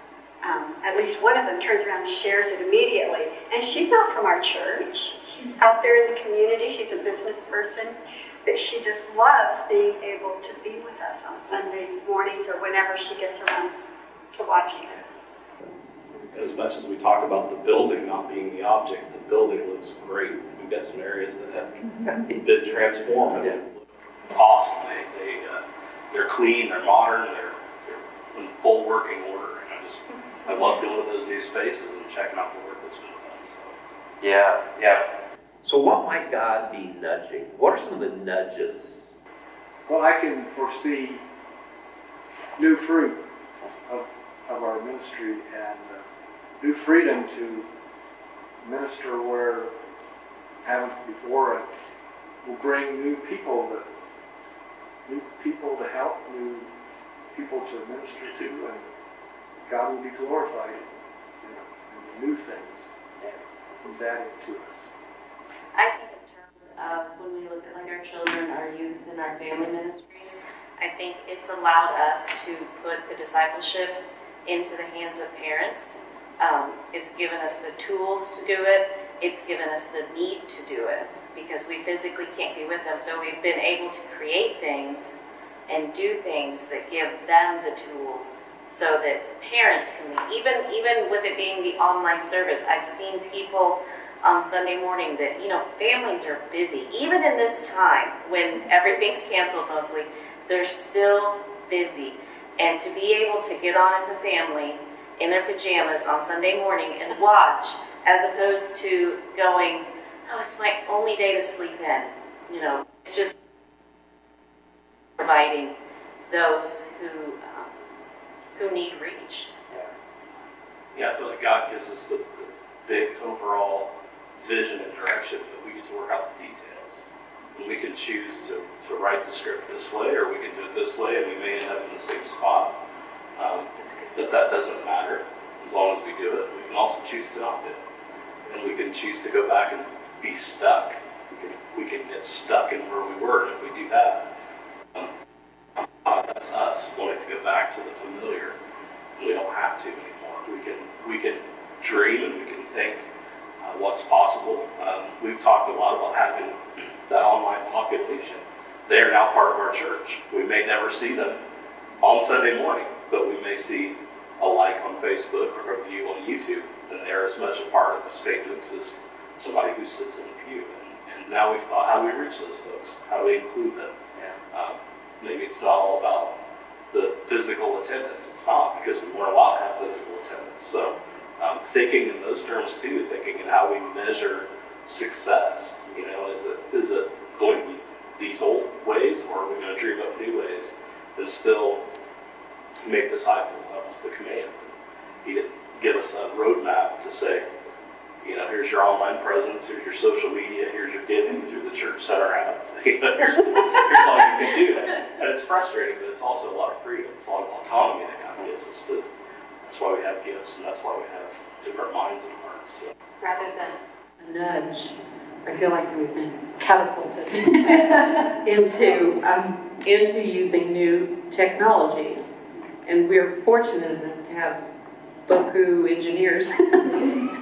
um, at least one of them turns around and shares it immediately. And she's not from our church. She's out there in the community. She's a business person. But she just loves being able to be with us on Sunday mornings or whenever she gets around to watching it. As much as we talk about the building not being the object, the building looks great. We've got some areas that have been transformed and look awesome. They, they, uh, they're clean, they're modern, they're, they're in full working order. And I just, I love going to those new spaces and checking out the work that's been done, so. Yeah. Yeah. So, what might God be nudging? What are some of the nudges? Well, I can foresee new fruit of, of our ministry and uh, new freedom to minister where haven't before and will bring new people that new people to help, new people to minister to, and God will be glorified know, in the new things that He's adding to us. I think in terms of when we look at like our children, our youth, and our family ministries, I think it's allowed us to put the discipleship into the hands of parents. Um, it's given us the tools to do it. It's given us the need to do it because we physically can't be with them. So we've been able to create things and do things that give them the tools so that parents can lead. Even, even with it being the online service, I've seen people on Sunday morning that, you know, families are busy. Even in this time when everything's canceled mostly, they're still busy. And to be able to get on as a family in their pajamas on Sunday morning and watch, as opposed to going, oh, it's my only day to sleep in. You know, it's just providing those who um, who need reached. Yeah, I feel like God gives us the, the big overall vision and direction, but we get to work out the details. And we can choose to, to write the script this way, or we can do it this way, and we may end up in the same spot. Um, but that doesn't matter as long as we do it. We can also choose to not do it. And we can choose to go back and be stuck. We can, we can get stuck in where we were, and if we do that, uh, that's us wanting to go back to the familiar. We don't have to anymore. We can we can dream and we can think uh, what's possible. Um, we've talked a lot about having that online pocket vision. They are now part of our church. We may never see them on Sunday morning, but we may see a like on Facebook or a view on YouTube. And they're as much a part of St. Luke's as somebody who sits in the pew. And, and now we've thought, how do we reach those folks? How do we include them? Um, maybe it's not all about the physical attendance. It's not because we weren't allowed to have physical attendance. So um, thinking in those terms too, thinking in how we measure success. You know, is it is it going be these old ways, or are we going to dream up new ways and still make disciples? That was the command. He didn't give us a roadmap to say, you know, here's your online presence, here's your social media, here's your giving through the church center app. Here's, here's all you can do. And it's frustrating, but it's also a lot of freedom. It's a lot of autonomy that God gives us. To, that's why we have gifts, and that's why we have different minds and hearts. So. Rather than a nudge, I feel like we've been catapulted into um, into using new technologies, and we're fortunate enough to have Boku engineers